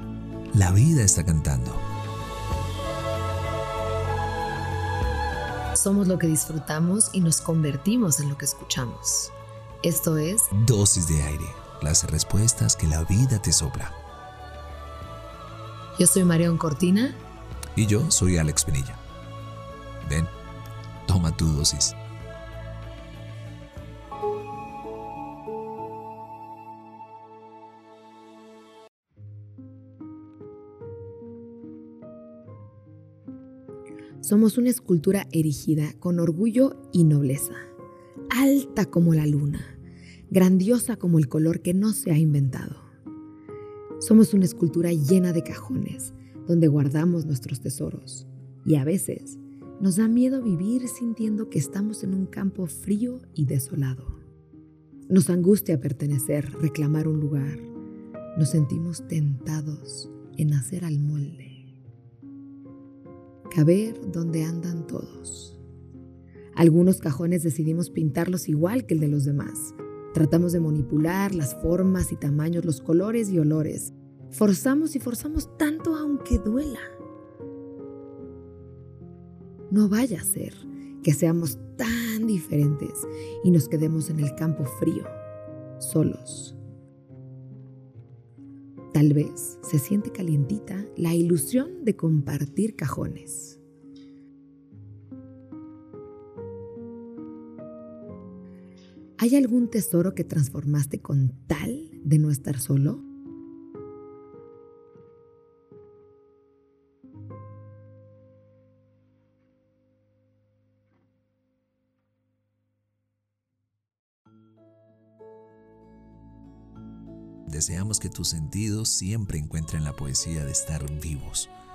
La vida está cantando. Somos lo que disfrutamos y nos convertimos en lo que escuchamos. Esto es Dosis de aire. Las respuestas que la vida te sopla. Yo soy Marión Cortina. Y yo soy Alex Pinilla. Ven, toma tu dosis. Somos una escultura erigida con orgullo y nobleza, alta como la luna, grandiosa como el color que no se ha inventado. Somos una escultura llena de cajones donde guardamos nuestros tesoros y a veces nos da miedo vivir sintiendo que estamos en un campo frío y desolado. Nos angustia pertenecer, reclamar un lugar. Nos sentimos tentados en hacer al molde caber donde andan todos. Algunos cajones decidimos pintarlos igual que el de los demás. Tratamos de manipular las formas y tamaños, los colores y olores. Forzamos y forzamos tanto aunque duela. No vaya a ser que seamos tan diferentes y nos quedemos en el campo frío, solos. Tal vez se siente calientita la ilusión de compartir cajones. ¿Hay algún tesoro que transformaste con tal de no estar solo? Deseamos que tus sentidos siempre encuentren la poesía de estar vivos.